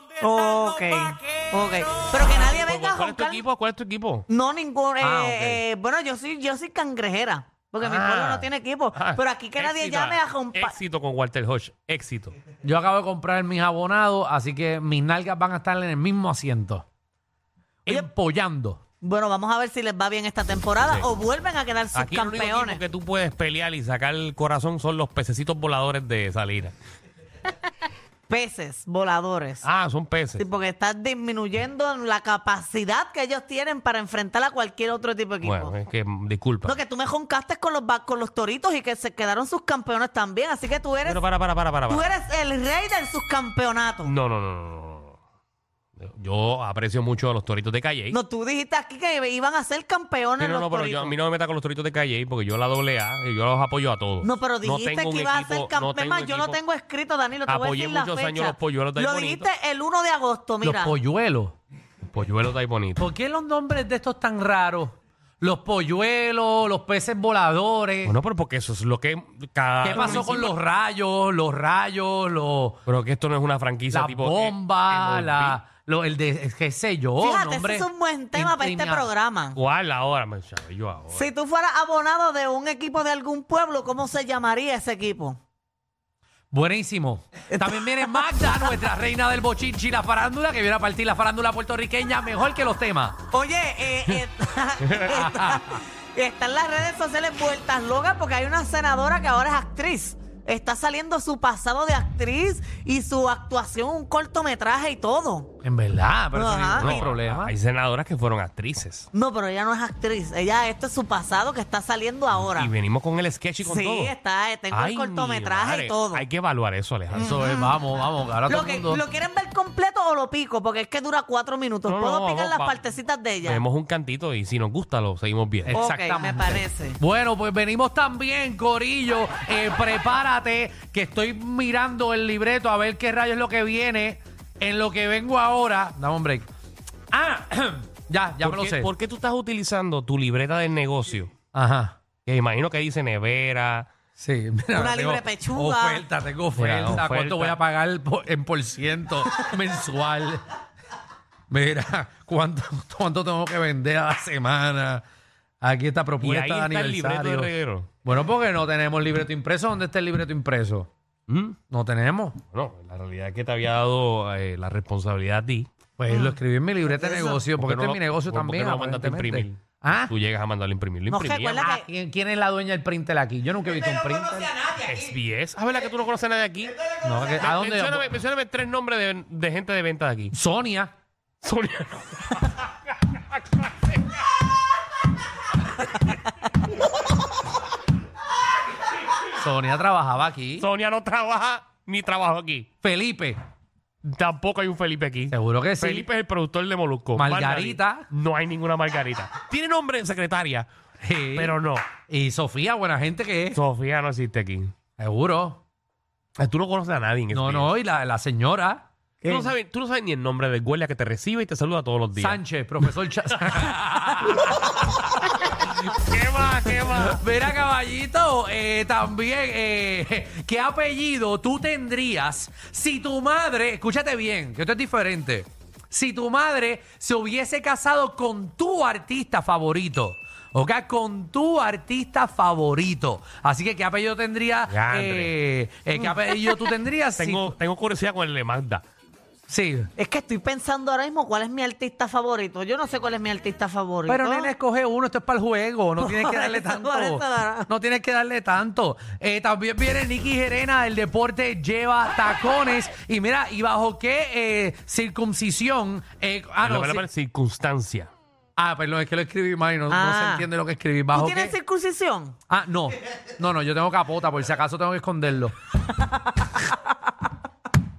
Ok, ok. Pero que nadie ¿Cuál, venga a Pues, cuál es tu roncar. equipo? ¿Cuál es tu equipo? No, ningún. eh, Ah, ok. eh, bueno, yo soy, yo soy cangrejera. Porque mi Ah. pueblo no tiene equipo. Ah, pero aquí que nadie éxito, llame a romper. Éxito con Walter Hodge. Éxito. Yo acabo de comprar mis abonados, así que mis nalgas van a estar en el mismo asiento. Empollando. Bueno, vamos a ver si les va bien esta temporada Sí. o vuelven a quedar Aquí el único equipo subcampeones. que tú puedes pelear y sacar el corazón son los pececitos voladores de Salinas. Peces, voladores. Ah, son peces. Sí, porque estás disminuyendo la capacidad que ellos tienen para enfrentar a cualquier otro tipo de equipo. Bueno, es que mm, disculpa. No, que tú me joncaste con los, ba- con los toritos y que se quedaron sus campeones también. Así que tú eres, Pero para, para, para, para. tú para. eres el rey del subcampeonato. No, No, no, no, no, no, no. Yo aprecio mucho a los toritos de Calle. tú dijiste aquí que iban a ser Sí, campeones no, los no, pero yo, toritos. a mí no me meta con los toritos de Calle porque yo la doble A y yo los apoyo a todos. No, pero dijiste tengo un que ibas a ser equipo- campeón. tengo más, un yo no equipo. tengo escrito, Danilo. Te voy a Apoyé decir la muchos fecha. años los polluelos de ahí Lo bonitos. dijiste el 1 de agosto, mira. Los polluelos. Polluelos de ahí bonito. ¿Por qué los nombres de estos tan raros? Los polluelos, los peces voladores. Bueno, pero porque eso es lo que cada. ¿Qué pasó con los rayos? Los rayos, los, Pero que esto no es una franquicia la tipo. bomba, eh, eh, la, lo- el de qué sé yo. Fíjate, nombre ese es un buen tema para este intimidante. programa. ¿Cuál ahora, me chaval? Yo ahora. Si tú fueras abonado de un equipo de algún pueblo, ¿cómo se llamaría ese equipo? Buenísimo. También viene Magda, nuestra reina del bochinchi, la farándula, que viene a partir la farándula puertorriqueña mejor que los temas. Oye, eh, está- está- están las redes sociales vueltas locas porque hay una senadora que ahora es actriz. Está saliendo su pasado de actriz y su actuación, un cortometraje y todo. En verdad, pero eso Ajá. no hay No, ningún problema. Hay senadoras que fueron actrices. No, pero ella no es actriz. Ella, esto es su pasado que está saliendo ahora. Y venimos con el sketch y con sí, todo. está, eh, tengo Ay, el mi cortometraje madre. y todo. Hay que evaluar eso, Alejandro. Eso es, vamos, vamos. Ahora Lo, todo el que, mundo. ¿Lo quieren ver completo o lo pico? Porque es que dura cuatro minutos. No, no, Puedo vamos, picar las vamos. partecitas de ella. Vemos un cantito y si nos gusta lo seguimos bien. Ok, me parece. Bueno, pues venimos también, Corillo. Eh, prepárate, que estoy mirando el libreto a ver qué rayos es lo que viene. En lo que vengo ahora. Dame un break. Ah, ya, ya ¿Por me lo qué- sé. ¿Por qué tú estás utilizando tu libreta del negocio? Ajá. Que imagino que dice nevera. Sí, mira, Una tengo libre pechuga. Oferta, tengo oferta. Mira, oferta. ¿Cuánto voy a pagar po- en por ciento mensual? Mira, ¿cuánto, ¿cuánto tengo que vender a la semana? Aquí está Y propuesta ahí de está el libreto de aniversario. reguero. bueno, porque no tenemos libreto impreso. ¿Dónde está el libreto impreso? ¿Mm? No tenemos. Bueno, la realidad es que te había dado eh, la responsabilidad a ti. Pues lo escribí en mi libreta de negocio, porque Ah. no este lo- es mi negocio ¿por qué también. no lo mandaste a aparentemente. imprimir? ¿Ah? Tú llegas a mandarlo a imprimir. Lo No, imprimía. recuerda Ah, ¿quién, quién es la dueña del printer aquí? Yo nunca he visto un printer. SBS. Ah, ¿verdad que tú no conoces a nadie aquí? No, que- ¿A dónde? Mencióname, mencióname tres nombres de, de gente de venta de aquí. Sonia. Sonia. Sonia trabajaba aquí. Sonia no trabaja ni trabajo aquí. Felipe. Tampoco hay un Felipe aquí. Seguro que sí. Felipe es el productor de Molusco. Más Margarita. nadie. No hay ninguna Margarita. Tiene nombre de secretaria, Sí. pero no. Y Sofía, buena gente que es. Sofía no existe aquí. Seguro. Ah, Tú no conoces a nadie en No, SBS. no, y la, la señora Tú no, sabes, tú no sabes ni el nombre del guardia que te recibe y te saluda todos los días. Sánchez, profesor Chas. ¿Qué va? ¿Qué va? Mira, caballito, eh, también, eh, ¿qué apellido tú tendrías si tu madre, escúchate bien, que esto es diferente, si tu madre se hubiese casado con tu artista favorito? ¿Ok? Con tu artista favorito. Así que, ¿qué apellido tendría? Gandre. eh, eh, ¿Qué apellido tú tendrías? si- Tengo, tengo curiosidad con el de Magda. sí. Es que estoy pensando ahora mismo cuál es mi artista favorito. Yo no sé cuál es mi artista favorito. Pero nena, escoge uno, esto es para el juego, no tienes que darle eso, tanto. por eso, ah. Dara. No tienes que darle tanto. Eh, también viene Nicky Gerena, el deporte lleva tacones. Y mira, ¿y bajo qué eh, circuncisión? eh, ah, En la no, palabra sí- circunstancia. ah, perdón, es que lo escribí mal y no, no Ah. se entiende lo que escribí. ¿Tú ¿Bajo qué? tienes circuncisión? Ah, no. No, no, yo tengo capota, por si acaso tengo que esconderlo.